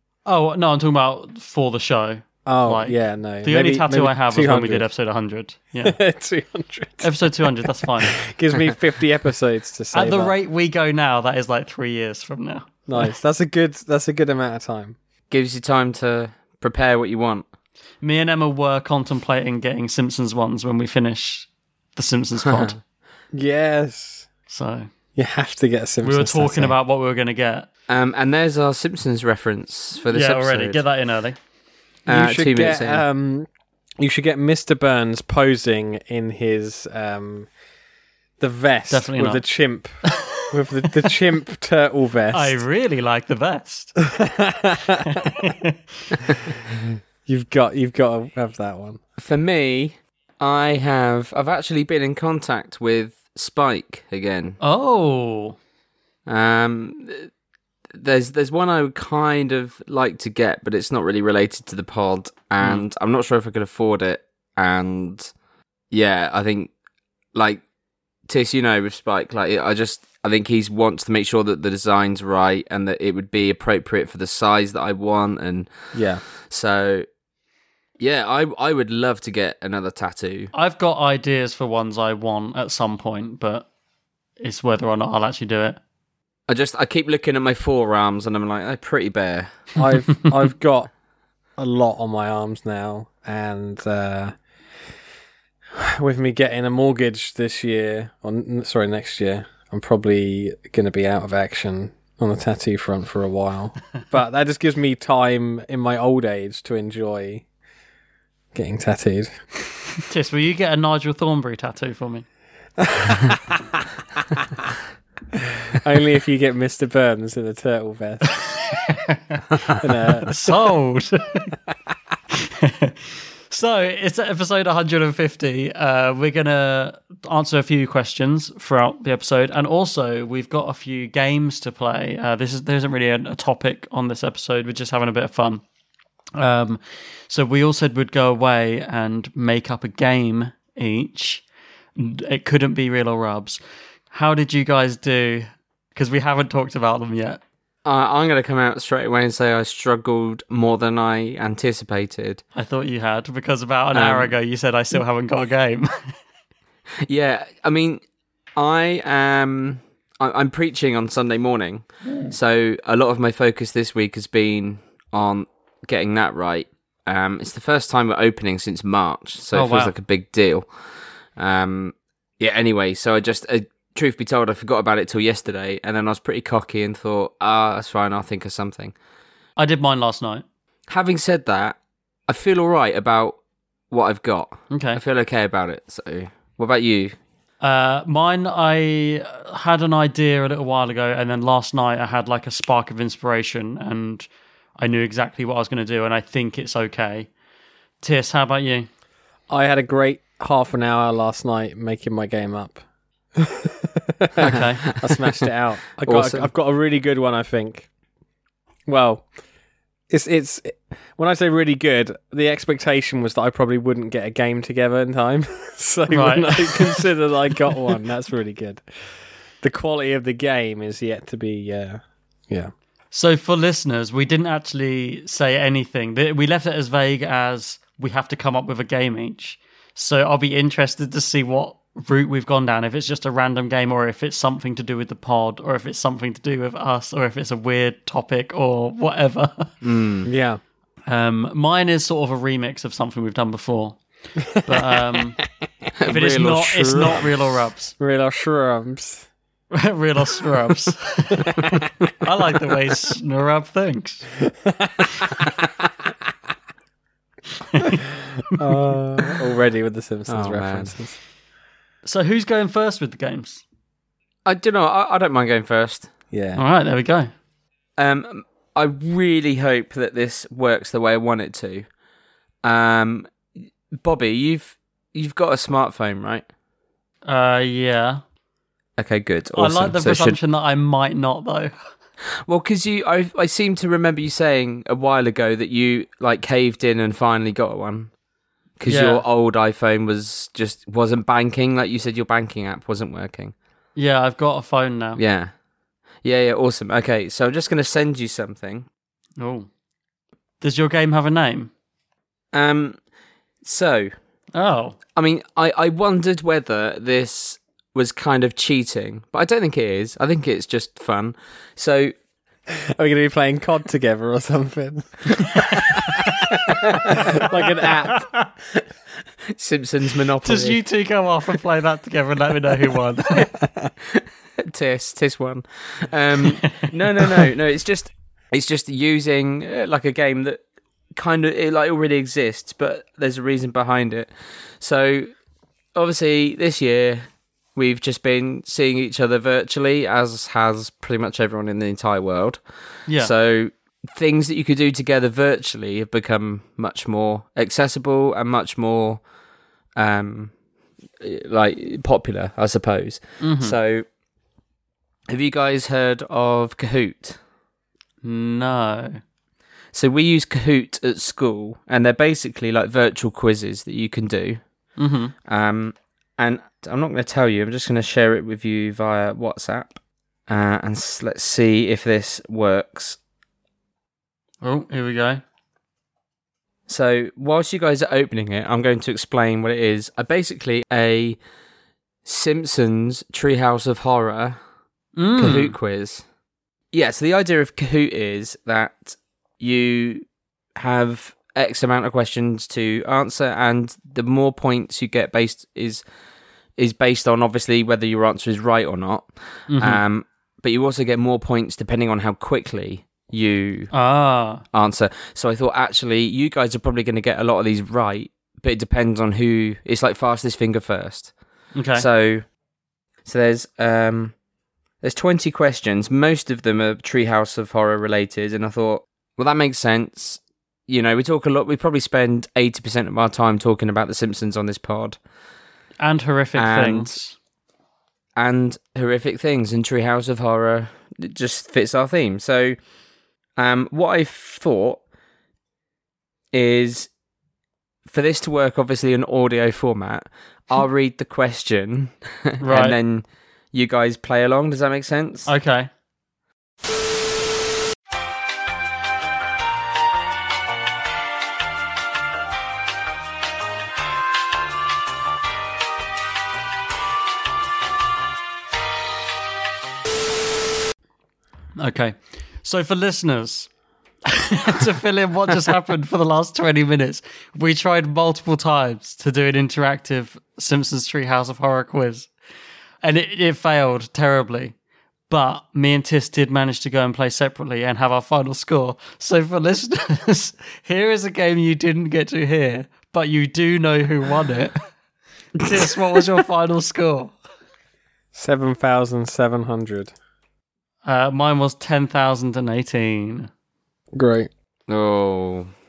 Oh no, I'm talking about for the show. Oh Like, yeah, no. The only tattoo I have was when we did episode 100. Yeah. two hundred. episode 200, that's fine. Gives me fifty episodes to save. At the up. rate we go now, that is like three years from now. nice. That's a good. That's a good amount of time. gives you time to prepare what you want. Me and Emma were contemplating getting Simpsons ones when we finish the Simpsons pod. Yes, so you have to get a we Simpsons. were talking tattoo. about what we were going to get. Um, and there's our Simpsons reference for this yeah, episode. already. Get that in early. Uh, you should two minutes get, in. um, you should get Mr. Burns posing in his um, the vest Definitely with not. the chimp, with the, the chimp turtle vest. I really like the vest. You've got you've got to have that one. For me, I have I've actually been in contact with Spike again. oh. Um, th- there's there's one I would kind of like to get, but it's not really related to the pod, and I'm not sure if I could afford it. And yeah, I think like Tis, you know, with Spike, like I just I think he's wants to make sure that the design's right and that it would be appropriate for the size that I want, and Yeah, so yeah, I I would love to get another tattoo. I've got ideas for ones I want at some point, but it's whether or not I'll actually do it. I just I keep looking at my forearms and I'm like, they're pretty bare. I've I've got a lot on my arms now, and uh, with me getting a mortgage this year, or n- sorry, next year, I'm probably going to be out of action on the tattoo front for a while, but that just gives me time in my old age to enjoy getting tattooed. Tis, will you get a Nigel Thornberry tattoo for me? Only if you get Mr. Burns in a turtle vest. and uh, a Sold. so it's episode 150. Uh, we're gonna answer a few questions throughout the episode, and also we've got a few games to play. Uh, this is there isn't really a, a topic on this episode. We're just having a bit of fun. Um, so we all said we'd go away and make up a game each. It couldn't be real or rubs. How did you guys do? Because we haven't talked about them yet. Uh, I'm going to come out straight away and say I struggled more than I anticipated. I thought you had because about an hour ago you said I still haven't got a game. Yeah, I mean, I am. I- I'm preaching on Sunday morning, Hmm. so a lot of my focus this week has been on getting that right. Um, it's the first time we're opening since March, so Oh, it feels wow. like a big deal. Um, yeah. Anyway, so I just, uh, truth be told, I forgot about it till yesterday, and then I was pretty cocky and thought, ah, that's fine. I'll think of something. I did mine last night. Having said that, I feel all right about what I've got. Okay. I feel okay about it. So, what about you? Uh, mine, I had an idea a little while ago, and then last night I had like a spark of inspiration and I knew exactly what I was going to do, and I think it's okay. Tis, how about you? I had a great half an hour last night making my game up. Okay. I smashed it out. I got, Awesome. I've got a really good one, I think. Well, it's it's when I say really good, the expectation was that I probably wouldn't get a game together in time. so Right. when I consider that I got one, that's really good. The quality of the game is yet to be. Uh, yeah, so, for listeners, we didn't actually say anything. Th- We left it as vague as we have to come up with a game each. So, I'll be interested to see what route we've gone down if it's just a random game, or if it's something to do with the pod, or if it's something to do with us, or if it's a weird topic, or whatever. yeah. Um, mine is sort of a remix of something we've done before, but um, if it is Real or not, it's not real or rubs. Real or shrooms. real or scrubs. I like the way Snurub thinks. Uh, already with the Simpsons Oh, man. references. So who's going first with the games? I don't know. I, I don't mind going first. Yeah. All right, there we go. Um, I really hope that this works the way I want it to. Um, Bobby, you've you've got a smartphone, right? Uh, yeah. Okay, good. Awesome. I like the So it should- presumption that I might not though. well, because you, I, I seem to remember you saying a while ago that you like caved in and finally got one because Yeah. your old iPhone was just wasn't banking. Like you said, your banking app wasn't working. Yeah, I've got a phone now. Yeah, yeah, yeah. Awesome. Okay, so I'm just gonna send you something. Oh. Does your game have a name? Um, so Oh. I mean, I, I wondered whether this was kind of cheating, but I don't think it is. I think it's just fun. So, Are we going to be playing COD together or something? like an app. Simpsons Monopoly. Does you two go off and play that together and let me know who won? Tis, tis one. Um, no, no, no, no. It's just, it's just using uh, like a game that kind of it like already exists, but there's a reason behind it. So, obviously, this year we've just been seeing each other virtually, as has pretty much everyone in the entire world. yeah. So things that you could do together virtually have become much more accessible and much more um like popular, I suppose. Mm-hmm. So have you guys heard of Kahoot? no. So we use Kahoot at school and they're basically like virtual quizzes that you can do. Mm-hmm. Um and I'm not going to tell you. I'm just going to share it with you via WhatsApp. Uh, and s- let's see if this works. Oh, here we go. So, whilst you guys are opening it, I'm going to explain what it is. Uh, basically, a Simpsons Treehouse of Horror Mm. Kahoot quiz. Yeah, so the idea of Kahoot is that you have X amount of questions to answer, and the more points you get Mm-hmm. based is is based on obviously whether your answer is right or not. Um, but you also get more points depending on how quickly you Ah, answer. So I thought actually you guys are probably going to get a lot of these right, but it depends on who. It's like fastest finger first. okay. So so there's um there's 20 questions. Most of them are Treehouse of Horror related and I thought well that makes sense. You know, we talk a lot. We probably spend 80% of our time talking about the Simpsons on this pod and horrific and- things. and horrific things and Treehouse of Horror it just fits our theme. So, um, what I thought is for this to work, obviously, in audio format, I'll read the question Right. and then you guys play along. Does that make sense? Okay. Okay. So for listeners, to fill in what just happened for the last 20 minutes, we tried multiple times to do an interactive Simpsons Treehouse of Horror quiz and it, it failed terribly. But me and Tis did manage to go and play separately and have our final score. So for listeners, here is a game you didn't get to hear, but you do know who won it. Tis, what was your final score? Seven thousand seven hundred. Uh, mine was ten thousand and eighteen. Great. Oh,